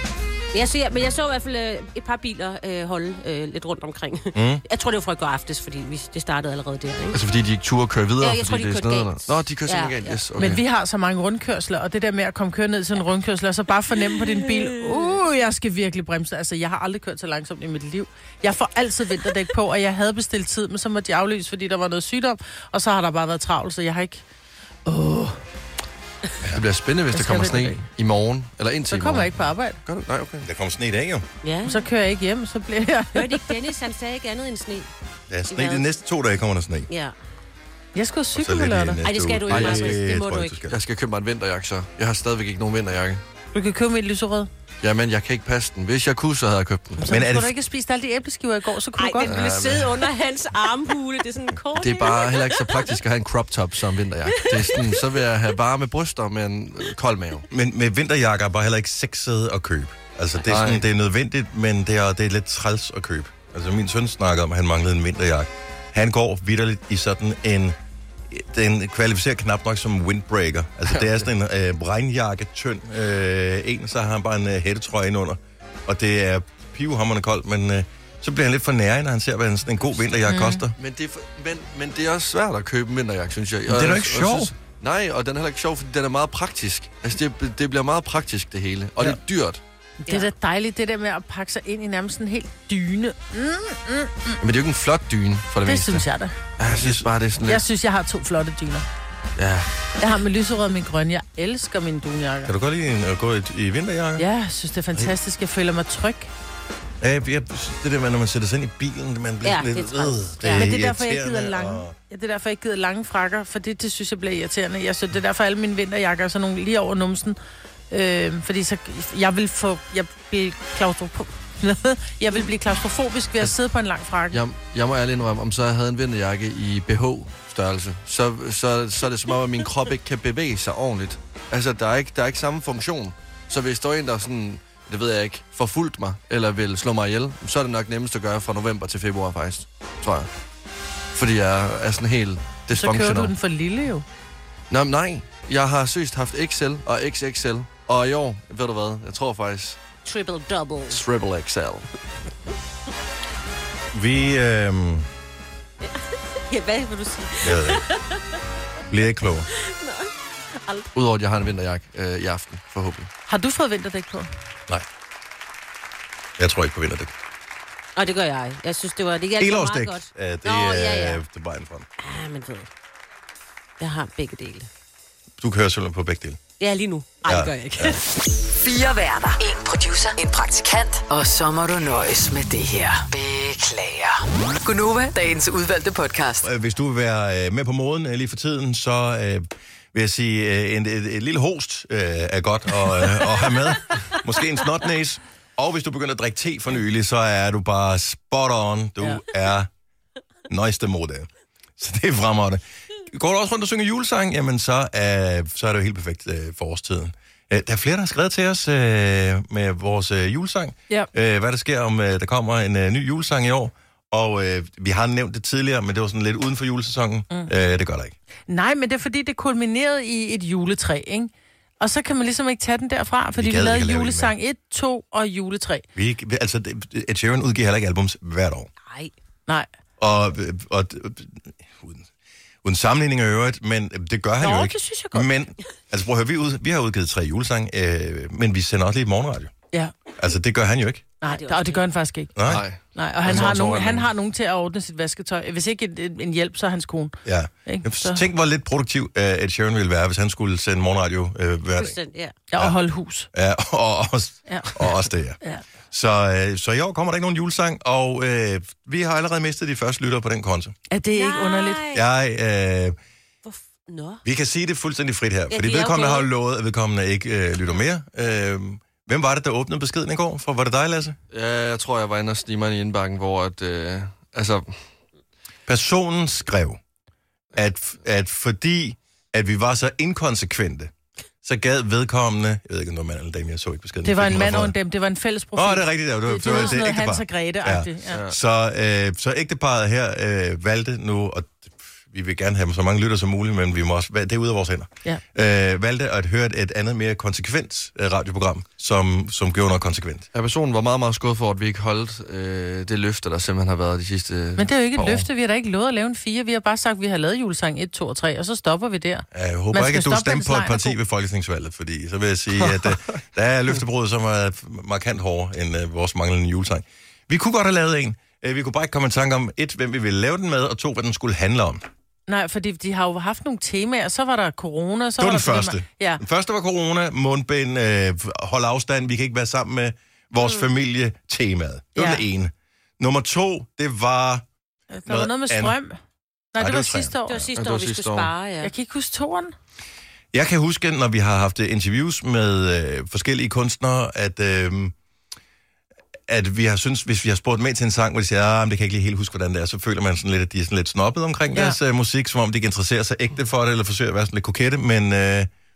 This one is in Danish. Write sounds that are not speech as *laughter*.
Jeg så, men jeg så i hvert fald øh, et par biler øh, holde øh, lidt rundt omkring. Mm. *laughs* Jeg tror, det var fra i går aftes, fordi vi, det startede allerede der, *laughs* ikke? Altså fordi de ikke turde køre videre, Ja, jeg tror, fordi de det er kørte sådan noget. galt. Nå, de kører simpelthen Ja, galt. ja. Yes, okay. Okay. Men vi har så mange rundkørsler, og det der med at komme kørende ned til en rundkørsel, og så bare fornemme på din bil, uh, jeg skal virkelig bremse. Altså, jeg har aldrig kørt så langsomt i mit liv. Jeg får altid vinterdæk på, og jeg havde bestilt tid, men så måtte jeg aflyse, fordi der var noget sygdom, og så har der bare været travlt, så jeg har ikke... Det bliver spændende, hvis Jeg der skal kommer have det sne i morgen. Eller indtil Så i kommer jeg morgen. ikke på arbejde. Gør du? Nej, okay. Der kommer sne i dag jo. Ja. Så Så kører jeg ikke hjem, så bliver jeg... hørte ikke Dennis, han sagde ikke andet end sne. Der er sne Ja. de næste to dage, kommer der sne. Ja. Jeg skal jo Og så cykle lidt på i lørdag. næste Ej, det skal uge. du ikke, Nej, Marcus. Det jeg må tror du skal. Jeg skal købe mig en vinterjakke, så. Jeg har stadigvæk ikke nogen vinterjakke. Du kan købe mit lyserød. Jamen, jeg kan ikke passe den. Hvis jeg kunne, så havde jeg købt den. Så Men men er er det- du ikke spise alle de æbleskiver i går, så kunne Ej, Ej, du godt... den ville sidde under hans armhule. Det er sådan en kort... Det er bare heller ikke så praktisk at have en crop top som vinterjakke. Det er sådan, så vil jeg have varme bryster med en øh, kold mave. Men med vinterjakker er bare heller ikke sexet at købe. Altså, det er, Nej. sådan, det er nødvendigt, men det er, det er lidt træls at købe. Altså, min søn snakker om, at han manglede en vinterjakke. Han går vidderligt i sådan en... Den kvalificerer knap nok som windbreaker. Altså, det er sådan en øh, regnjakke, tynd øh, en, så har han bare en øh, hættetrøje indenunder. Og det er pivhammerne koldt, men øh, så bliver han lidt for nærig, når han ser, hvad en, sådan en god vinterjakke mm. koster. Men det, er, for- men, men det er også svært at købe en vinterjakke, synes jeg. er Og- da ikke og sjov. synes- Nej, og den er heller ikke sjov, fordi den er meget praktisk. Altså, det, det bliver meget praktisk, det hele. Og ja. det er dyrt. Det er da dejligt, det der med at pakke sig ind i nærmest en helt dyne. Mm, Men det er jo ikke en flot dyne, for det, Det meste. synes jeg da. Ja, Jeg synes bare, det er sådan Jeg lidt... synes, jeg har to flotte dyner. Ja. Jeg har min lyserød og min grønne. Jeg elsker mine dunjakker. Kan du godt lide en, at gå i, i vinterjakke? Ja, jeg synes, det er fantastisk. Jeg føler mig tryg. Ja. Jeg, jeg, det der med, når man sætter sig ind i bilen, man bliver Ja, lidt... det er træls. øh, Ja. Men det er derfor, jeg ikke irriterende, gider lange, og- ja, det er derfor, jeg ikke gider lange frakker, for det, det synes jeg bliver irriterende. Jeg synes, det er derfor, alle mine vinterjakker er sådan nogle lige over numsen. Øh, fordi så, jeg vil få, jeg bliver klaustrofob. *laughs* jeg vil blive klaustrofobisk Altså- ved at sidde på en lang frakke. Jeg, jeg må ærligt indrømme, om så jeg havde en vinterjakke i BH-størrelse, så, så, så er det som om, at min krop ikke kan bevæge sig ordentligt. Altså, der er ikke, der er ikke samme funktion. Så hvis der er en, der sådan, det ved jeg ikke, forfulgt mig, eller vil slå mig ihjel, så er det nok nemmest at gøre fra november til februar faktisk, tror jeg. Fordi jeg er sådan helt Så kører du den dysfunctional. for lille jo. Nå, men nej, jeg har søst haft XL og XXL, og i år, ved du hvad, jeg tror faktisk, Triple double. triple XL. Vi... Øh, Ja, hvad vil du sige? jeg ved *laughs* det ikke. Bliver ikke klogere. Udover at jeg har en vinterjakke øh, i aften, forhåbentlig. Har du fået vinterdæk på? Nej. Jeg tror ikke på vinterdæk. Og det gør jeg. Jeg synes, det var det hjalp mig meget Helårsdæk, godt. ja, det, Nå, ja, ja. øh, det er vejen frem. Ah, men ved. Jeg har begge dele. Du kører selv på begge dele. Ja, lige nu. Ej, ja. Ja, det gør jeg *laughs* ikke. Ja. Fire værter. En producer. En praktikant. Og så må du nøjes med det her. Beklager. Gunova, dagens udvalgte podcast. Øh, Hvis du vil være øh, med på moden øh, lige for tiden, så øh, vil jeg sige, øh, en, et, et lille host øh, er godt at, øh, at have med. Måske en snotnæs. Og hvis du begynder at drikke te for nylig, så er du bare spot on. Du ja. Ja. er nøjeste mode. Så det er fremragende. Går du også rundt og synger julesang, jamen så, øh, så er det jo helt perfekt øh, for årstiden. Øh, der er flere, der har skrevet til os øh, med vores øh, julesang. Ja. øh, hvad der sker, om øh, der kommer en øh, ny julesang i år. Og øh, vi har nævnt det tidligere, men det var sådan lidt uden for julesæsonen. Mm. Øh, det gør der ikke. Nej, men det er fordi, det kulminerede i et juletræ, ikke? Og så kan man ligesom ikke tage den derfra, fordi vi, gad ikke lavede at lave en julesang 1, 2 og juletræ. Vi, ikke- vi- altså, det- Ed Sheeran udgiver heller ikke albums hvert år. Nej. Nej. Og, øh, og øh, uden, uden sammenligning i øvrigt, men øh, det gør han Nå, jo ikke. det synes jeg godt. Men, altså prøv at høre, vi, ud, vi har udgivet tre julesange, øh, men vi sender også lidt morgenradio. Ja. Altså, det gør han jo ikke. Nej, det er det også og det gør han faktisk ikke. Nej. Nej. Nej, og han, så har også nogen, over han nogen. har nogen til at ordne sit vasketøj. Hvis ikke en, en- en hjælp, så er hans kone. Ja. Ikke? Ikke, Så- Tænk, hvor lidt produktiv øh, Ed Sheeran ville være, hvis han skulle sende morgenradio øh, hver dag. Fuldstændig, ja. Ja, og holde hus. Ja, og, også, ja. Ja. og også det, ja. ja. Ja. Så, øh, så i år kommer der ikke nogen julesang, og øh, vi har allerede mistet de første lyttere på den konto. Er det ikke underligt? Jeg, øh, Hvorf- Nå. vi kan sige det fuldstændig frit her, Ja, fordi det er vedkommende okay. har jo lovet, at vedkommende ikke øh, lytter mere. Øh, hvem var det, der åbnede beskeden i går? For, var det dig, Lasse? Ja, jeg tror, jeg var inde og snige mig i indbakken, hvor at, øh, altså, Personen skrev, at, at fordi at vi var så inkonsekvente, så gad vedkommende... Jeg ved ikke, om det var mand eller dame, jeg så ikke beskeden. Det var Fik en den mand og derfra. en dem. Det var en fælles profil. Åh, det er rigtigt. Det var, det, var, det, det, var sådan noget ægtepar. Hans og Grete. Ja. Så, Ja. øh, så ægteparet her øh, valgte nu, og vi vil gerne have så mange lytter som muligt, men vi må også, det er ude af vores hænder, øh, valgte at høre et, et andet mere konsekvent øh, radioprogram, som, som gjorde noget konsekvent. ja, personen var meget, meget skuffet for, at vi ikke holdt øh, det løfte, der simpelthen har været de sidste Men det er jo ikke par et år. løfte. Vi har da ikke lovet at lave en fire. Vi har bare sagt, at vi har lavet julesang 1, 2 og 3, og så stopper vi der. Jeg Man håber skal ikke, at du stoppe den stemte på et snegl, parti Bo. ved folketingsvalget, fordi så vil jeg sige, *laughs* at øh, der er løftebrud, som er markant hårdere end øh, vores manglende julesang. Vi kunne godt have lavet en. Øh, Vi kunne bare ikke komme i tanke om, et, hvem vi ville lave den med, og to, hvad den skulle handle om. Nej, fordi de har jo haft nogle temaer. Så var der corona. Så Det var den var der første. Ja. Den første var corona, mundbind, øh, hold afstand, vi kan ikke være sammen med vores mm. familie, temaet. Det var ja. Ja. den ene. Nummer to, det var... Der var noget med andet. strøm. Nej, det var sidste år. Det var sidste Ja, det år, var vi sidste skulle år. spare, ja. Jeg kan ikke huske toren. Jeg kan huske, når vi har haft øh, interviews med øh, forskellige kunstnere, at, øh, at vi har synes, hvis vi har spurgt med til en sang, hvor de siger, at det kan jeg ikke lige helt huske, hvordan det er, så føler man sådan lidt, at de er sådan lidt snobbet omkring ja. Ja. deres øh, musik, som om de ikke interesserer sig ægte for det, eller forsøger at være sådan lidt kokette, men øh,